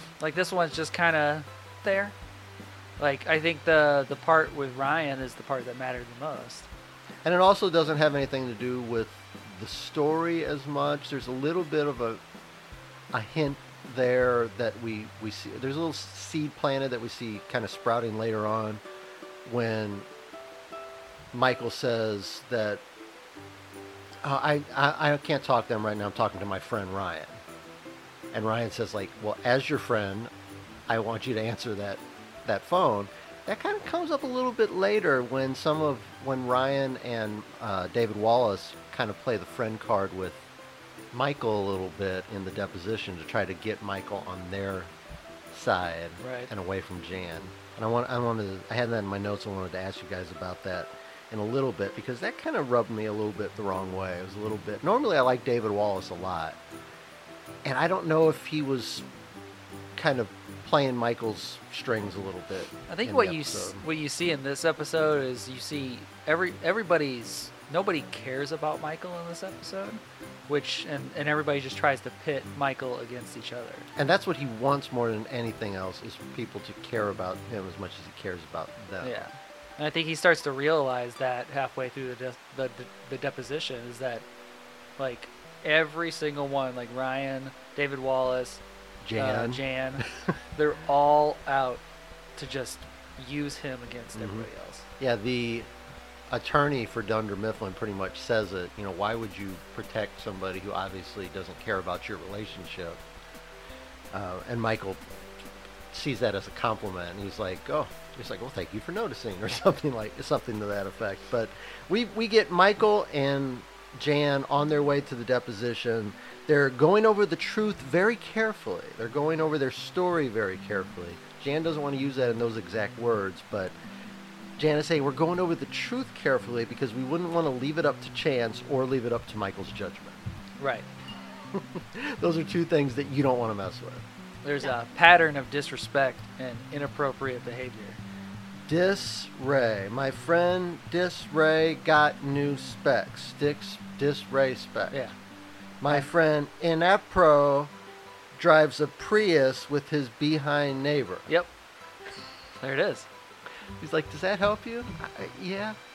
Like this one's just kind of there. Like I think the the part with Ryan is the part that mattered the most. And it also doesn't have anything to do with the story as much. There's a little bit of a a hint there that we we see. There's a little seed planted that we see kind of sprouting later on when Michael says that "Oh, I, I I can't talk to them right now. I'm talking to my friend Ryan. And Ryan says like, "Well, as your friend, I want you to answer that that phone." That kind of comes up a little bit later when some of when Ryan and uh, David Wallace kind of play the friend card with Michael a little bit in the deposition to try to get Michael on their side Right. and away from Jan. And I want I wanted I had that in my notes. I wanted to ask you guys about that in a little bit because that kind of rubbed me a little bit the wrong way. It was a little bit. Normally I like David Wallace a lot, and I don't know if he was kind of playing Michael's strings a little bit. I think in what the you s- episode. what you see in this episode is you see every everybody's nobody cares about Michael in this episode, which and and everybody just tries to pit Michael against each other. and that's what he wants more than anything else is people to care about him as much as he cares about them. Yeah, and I think he starts to realize that halfway through the de- the, the the deposition is that like every single one like Ryan, David Wallace, Jan. uh, Jan, they're all out to just use him against Mhm. everybody else. Yeah, the attorney for Dunder Mifflin pretty much says it. You know, why would you protect somebody who obviously doesn't care about your relationship? Uh, and Michael sees that as a compliment, and he's like, "Oh, he's like, well, thank you for noticing," or something like something to that effect. But we we get Michael and Jan on their way to the deposition. They're going over the truth very carefully. They're going over their story very carefully. Jan doesn't want to use that in those exact words, but Janice, hey, we're going over the truth carefully because we wouldn't want to leave it up to chance or leave it up to Michael's judgment. Right. Those are two things that you don't want to mess with. There's a pattern of disrespect and inappropriate behavior. Disray. My friend Disray got new specs. Sticks Disray specs. Yeah. My friend Inapro drives a Prius with his behind neighbor. Yep. There it is. He's like, does that help you? I, yeah.